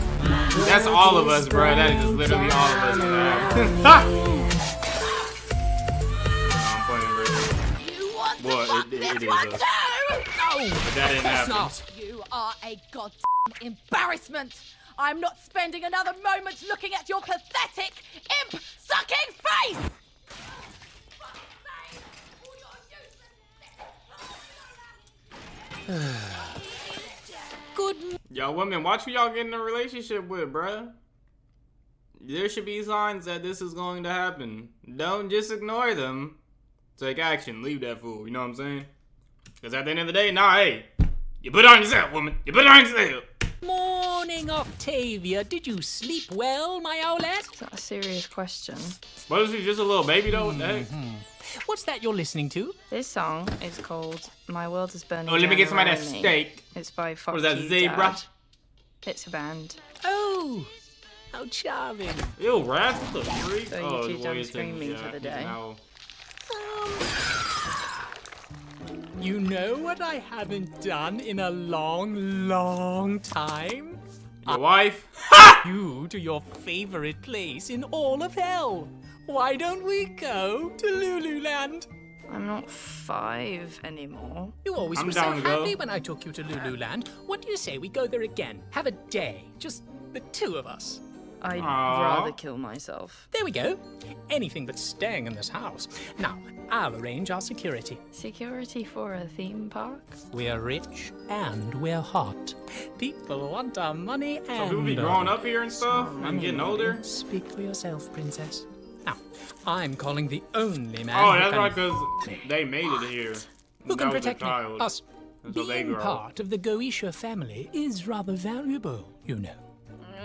That's all of us, bruh. That is literally all of us. man. Well, it- it- it is one too? But that didn't happen. You are a goddamn embarrassment. I'm not spending another moment looking at your pathetic, imp-sucking face! Good Y'all women, watch who y'all get in a relationship with, bruh. There should be signs that this is going to happen. Don't just ignore them. Take action. Leave that fool. You know what I'm saying? Because at the end of the day, nah, hey, you put it on yourself, woman. You put it on yourself. morning, Octavia. Did you sleep well, my Owlet? Is that a serious question? What is she, just a little baby though? What the heck? Mm-hmm. What's that you're listening to? This song is called "My World Is Burning." Oh, let me get some of that steak. It's by Fuck What is that, You, zebra? Dad. It's a band. Oh, how charming. Ew, Raph, what the freak? So you oh, two the done way it's screaming for yeah, the day? No. You know what I haven't done in a long, long time? Your wife? You to your favorite place in all of hell. Why don't we go to Lululand? I'm not five anymore. You always I'm were so down go. happy when I took you to Lululand. What do you say we go there again? Have a day, just the two of us. I'd Aw. rather kill myself. There we go. Anything but staying in this house. Now, I'll arrange our security. Security for a theme park? We're rich and we're hot. People want our money and Some people be growing up here and stuff and getting older. Speak for yourself, princess. Now, I'm calling the only man Oh, who that's can, right, because they made it here. who That can protect me. Us. And so Being part of the Goetia family is rather valuable, you know.